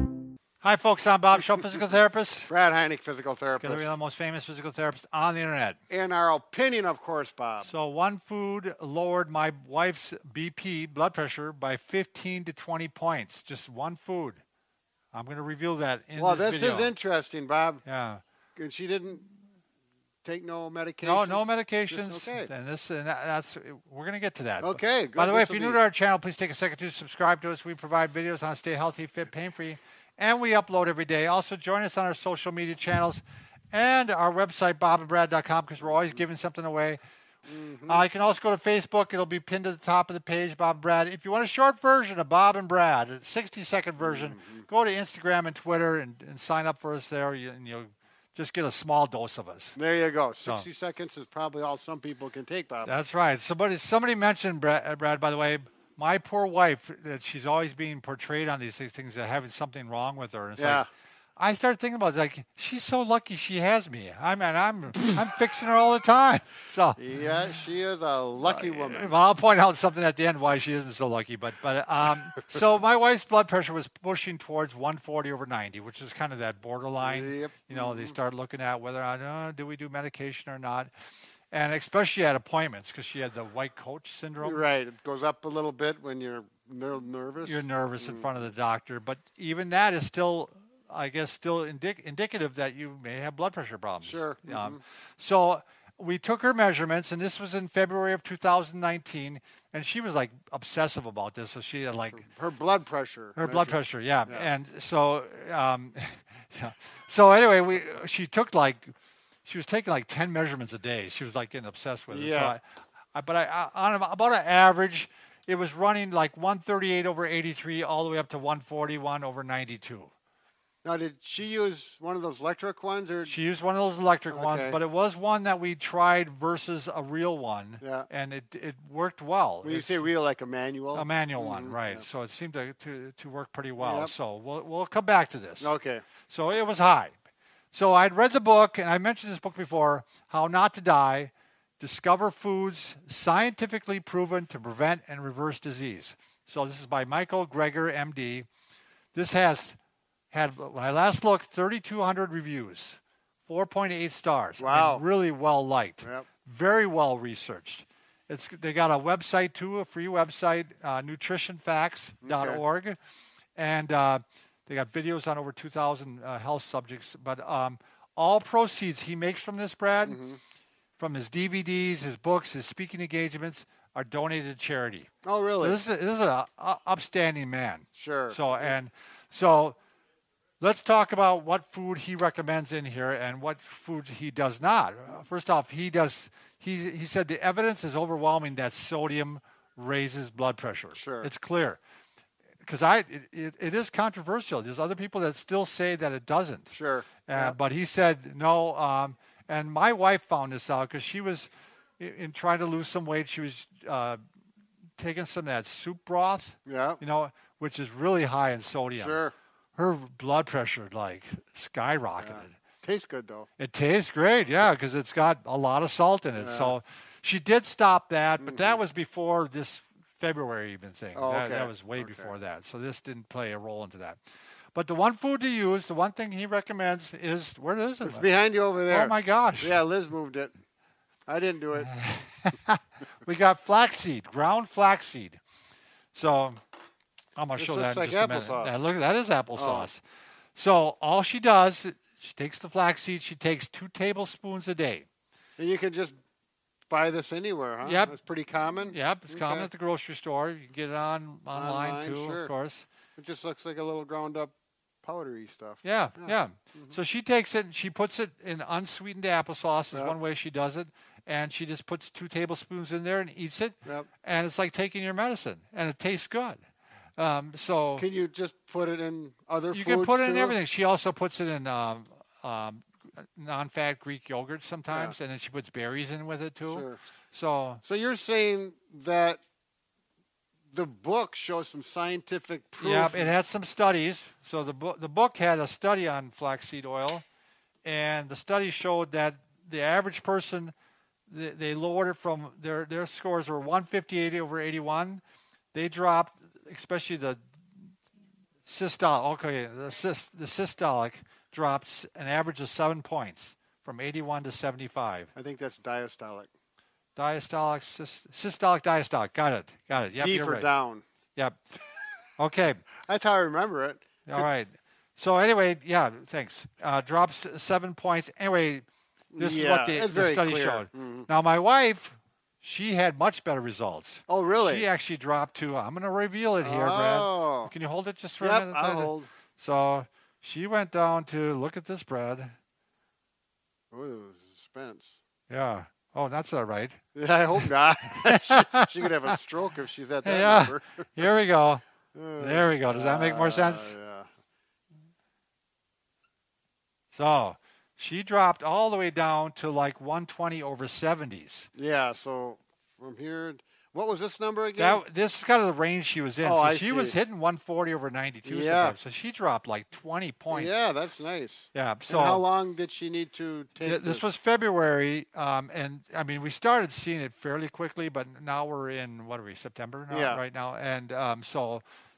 Hi, folks. I'm Bob Show, physical therapist. Brad Heineck, physical therapist. Because we're the most famous physical therapists on the internet. In our opinion, of course, Bob. So one food lowered my wife's BP blood pressure by 15 to 20 points. Just one food. I'm going to reveal that in well, this, this video. is interesting, Bob. yeah. And she didn't take no medication. No, no medications. Just okay. And this and that, that's we're going to get to that. Okay, By good. the way, if This'll you're new be- to our channel, please take a second to subscribe to us. We provide videos on how to stay healthy, fit, pain-free, and we upload every day. Also, join us on our social media channels and our website bobandbrad.com because we're always giving something away. Mm-hmm. Uh, you can also go to Facebook. It'll be pinned to the top of the page, Bob and Brad. If you want a short version of Bob and Brad, a 60 second version, Mm-hmm. go to Instagram and Twitter and, and sign up for us there, you, and you'll just get a small dose of us. There you go. 60 seconds is probably all some people can take, Bob. That's right. Somebody somebody mentioned Brad, uh, Brad by the way, my poor wife that she's always being portrayed on these things- things that having something wrong with her. And it's Yeah. like I started thinking about it, like she's so lucky she has me. I mean, I'm I'm fixing her all the time. So yeah, she is a lucky woman. well, I'll point out something at the end why she isn't so lucky. But but um, so my wife's blood pressure was pushing towards 140 over 90, which is kind of that borderline. Yep. Mm-hmm. You know, they start looking at whether or not uh, do we do medication or not, and especially at appointments because she had the white coach syndrome. Right. It goes up a little bit when you're ner- nervous. Mm. You're nervous in front of the doctor, but even that is still, I guess, still indic- indicative that you may have blood pressure problems. Sure. mm-hmm. Um, so we took her measurements, and this was in February of 2019, and she was like obsessive about this. So she had like Her blood pressure. her blood measure- pressure, yeah. Yeah. And so, um, yeah. So anyway, we she took like she was taking like ten measurements a day. She was like getting obsessed with it. So Yeah. I, I, but I, I on a- about an average, it was running like 138 over 83 all the way up to 141 over 92. Now, did she use one of those electric ones? or She used one of those electric ones, Okay. but it was one that we tried versus a real one, Yeah. and it it worked well. When you It's- say real, like a manual? a manual one, Mhm, right? yeah. So it seemed to, to, to work pretty well. Yep. So we'll, we'll come back to this. Okay. So it was high. So I'd read the book, and I mentioned this book before How Not to Die Discover Foods Scientifically Proven to Prevent and Reverse Disease. So this is by Michael Greger, MD. This has had, when I last looked, 3,200 reviews, 4.8 stars. and Wow. really well liked, Yep. very well researched. It's, they got a website too, a free website, uh, Hmm. nutritionfacts.org and uh, they got videos on over 2,000 uh, health subjects. But um, all proceeds he makes from this, Brad, from his DVDs, his books, his speaking engagements, are donated to charity. Oh, So really? this is this is an upstanding man. Sure. So and so, let's talk about what food he recommends in here and what food he does not. Uh, First off, he does. He he said the evidence is overwhelming that sodium raises blood pressure. Sure. it's clear. Because I, it, it, it is controversial. There's other people that still say that it doesn't. Sure. Uh, But he said no. Um, and my wife found this out because she was i- in trying to lose some weight. She was uh, taking some of that soup broth, Yeah. you know, which is really high in sodium. Sure. Her blood pressure like skyrocketed. Tastes good, though. It tastes great, yeah, because it's got a lot of salt in it. So she did stop that, but that was before this February even thing. Mm-hmm. Oh, that, that okay. was way Okay. before that. So this didn't play a role into that. But the one food to use, the one thing he recommends is where is it? It's behind you over there. Oh my gosh. Yeah, Liz moved it. I didn't do it. We got flaxseed, ground flaxseed. So I'm gonna This show looks that in like just a minute. applesauce. Oh. Yeah, look, that is applesauce. So all she does, she takes the flaxseed. She takes two tablespoons a day. And you can just buy this anywhere, huh? Yep. It's pretty common. Yep, it's common Okay. at the grocery store. You can get it on online, Online, too, sure. of course. It just looks like a little ground up powdery stuff. Yeah, yeah. Mm-hmm. So she takes it and she puts it in unsweetened applesauce. Is Yep. one way she does it, and she just puts two tablespoons in there and eats it. Yep. And it's like taking your medicine, and it tastes good. Um, so Can you just put it in other you foods? can put it in too? everything. She also puts it in um, um, non-fat Greek yogurt sometimes, and then she puts berries in with it too. Sure. So So you're saying that the book shows some scientific proof. yeah, it had some studies. So the book the book had a study on flaxseed oil, and the study showed that the average person they, they lowered it from their their scores were 158 over 81. They dropped, especially the systolic. Okay, the, syst- the systolic drops an average of seven points from 81 to 75. I think that's diastolic. Diastolic, syst- systolic, diastolic. Got it. Got it. Yep, D you're for right. down. Yep. Okay. That's how I remember it. All right. So anyway, yeah. Thanks. Uh, drops seven points. Anyway, this is Yeah, what the, it's the very study clear. showed. Mhm. Now my wife, she had much better results. Oh, really? She actually dropped to. I'm going to reveal it here, Oh. Brad. Can you hold it just for a Yep, minute? I'll Brad? hold. So she went down to look at this, Brad. Ooh, suspense. Yeah. Oh, that's not right. I hope not. she, she could have a stroke if she's at that Yeah. number. Here we go. Uh, There we go. Does that make more sense? yeah. So she dropped all the way down to like 120 over 70s. Yeah, so from here, what was this number again? That this is kind of the range she was in. Oh, so I she was see. hitting 140 over 92 Yeah. sometimes. So she dropped like 20 points. yeah, that's nice. Yeah. So how So long did she need to take? th- this, was February, um, and I mean we started seeing it fairly quickly, but now we're in what are we September now, Yeah. right now, and um, so